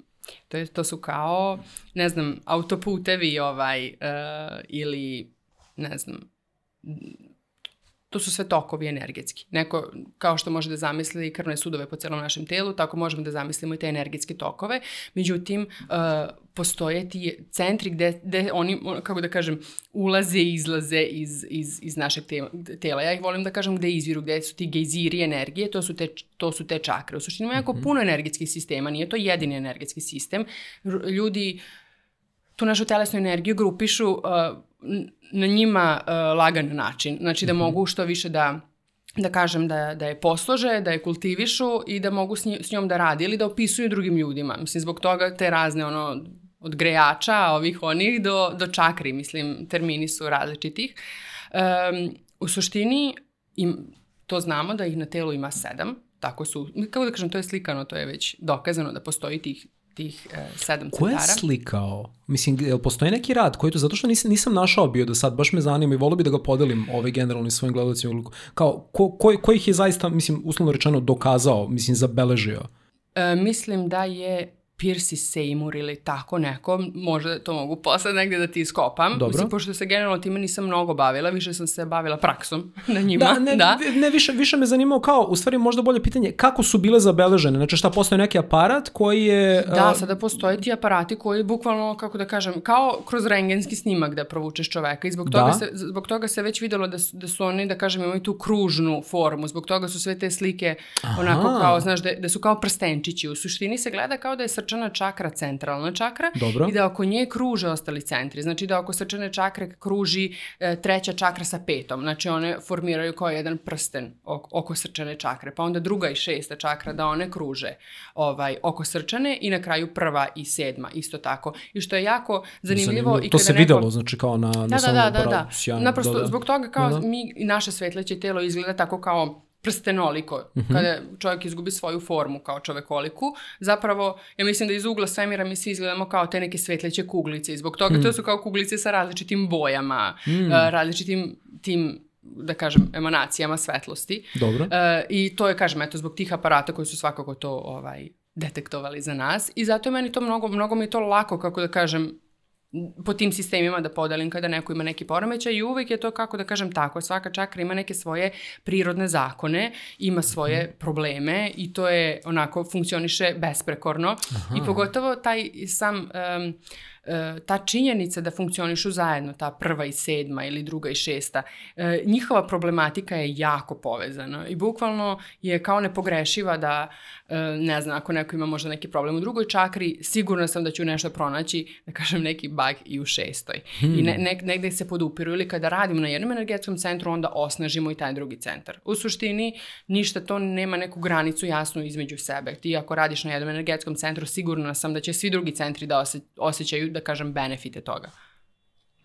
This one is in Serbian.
to, je, to su kao, ne znam, autoputevi ovaj, uh, ili, ne znam, to su sve tokovi energetski. Neko, kao što može da zamisli krvne sudove po celom našem telu, tako možemo da zamislimo i te energetske tokove. Međutim, uh, postoje ti centri gde, gde oni, kako da kažem, ulaze i izlaze iz, iz, iz našeg te, tela. Ja ih volim da kažem gde izviru, gde su ti gejziri energije, to su te, to su te čakre. U suštini ima jako puno energetskih sistema, nije to jedini energetski sistem. Ljudi tu našu telesnu energiju grupišu uh, na njima uh, lagan način. Znači da mogu što više da da kažem da, da je poslože, da je kultivišu i da mogu s, nji, s njom da radi ili da opisuju drugim ljudima. Mislim, zbog toga te razne ono, od grejača, ovih onih, do, do čakri, mislim, termini su različitih. Um, u suštini, im, to znamo da ih na telu ima sedam, tako su, kako da kažem, to je slikano, to je već dokazano da postoji tih, tih e, sedam Ko je centara. slikao? Mislim, jel postoji neki rad koji to, zato što nisam, nisam našao bio do sad, baš me zanima i volio bi da ga podelim ovaj generalno svojim gledalcima. Kao, ko, ko, ko ih je zaista, mislim, uslovno rečeno dokazao, mislim, zabeležio? E, mislim da je Percy Seymour ili tako neko, možda to mogu posle negde da ti iskopam. Dobro. Mislim, pošto se generalno time nisam mnogo bavila, više sam se bavila praksom na njima. Da, ne, da. ne više, više me zanimao kao, u stvari možda bolje pitanje, kako su bile zabeležene? Znači šta, postoje neki aparat koji je... Da, a, sada postoje ti aparati koji bukvalno, kako da kažem, kao kroz rengenski snimak da provučeš čoveka i zbog toga, Da. se, zbog toga se već videlo da su, da su oni, da kažem, imaju tu kružnu formu, zbog toga su sve te slike onako kao, znaš, da, da su kao prstenčići. U suštini se gleda kao da je srčana čakra centralna čakra Dobro. i da oko nje kruže ostali centri. Znači da oko srčane čakre kruži e, treća čakra sa petom. Znači one formiraju kao jedan prsten oko, oko srčane čakre. Pa onda druga i šesta čakra da one kruže ovaj, oko srčane i na kraju prva i sedma isto tako. I što je jako zanimljivo. i To se neko... videlo, znači kao na, na Da, da, samom da, da, da. Sjajno, Naprosto, da, da. zbog toga kao Da, da. mi, naše svetleće telo izgleda tako kao prstenoliko, Mhm. kada čovjek izgubi svoju formu kao čovekoliku, zapravo, ja mislim da iz ugla svemira mi svi izgledamo kao te neke svetleće kuglice i zbog toga Mhm. to su kao kuglice sa različitim bojama, uh, različitim tim da kažem, emanacijama svetlosti. Dobro. Uh, I to je, kažem, eto, zbog tih aparata koji su svakako to ovaj, detektovali za nas. I zato je meni to mnogo, mnogo mi je to lako, kako da kažem, po tim sistemima da podelim kada neko ima neki poremećaj i uvek je to, kako da kažem tako, svaka čakra ima neke svoje prirodne zakone, ima svoje mm. probleme i to je onako funkcioniše besprekorno Aha. i pogotovo taj sam um, ta činjenica da funkcionišu zajedno, ta prva i sedma ili druga i šesta, e, njihova problematika je jako povezana i bukvalno je kao nepogrešiva da, e, ne znam, ako neko ima možda neki problem u drugoj čakri, sigurna sam da ću nešto pronaći, da kažem, neki bug i u šestoj. Hmm. I ne, ne, negde se podupiru ili kada radimo na jednom energetskom centru, onda osnažimo i taj drugi centar. U suštini, ništa to nema neku granicu jasnu između sebe. Ti ako radiš na jednom energetskom centru, sigurna sam da će svi drugi centri da osjećaju da kažem, benefite toga.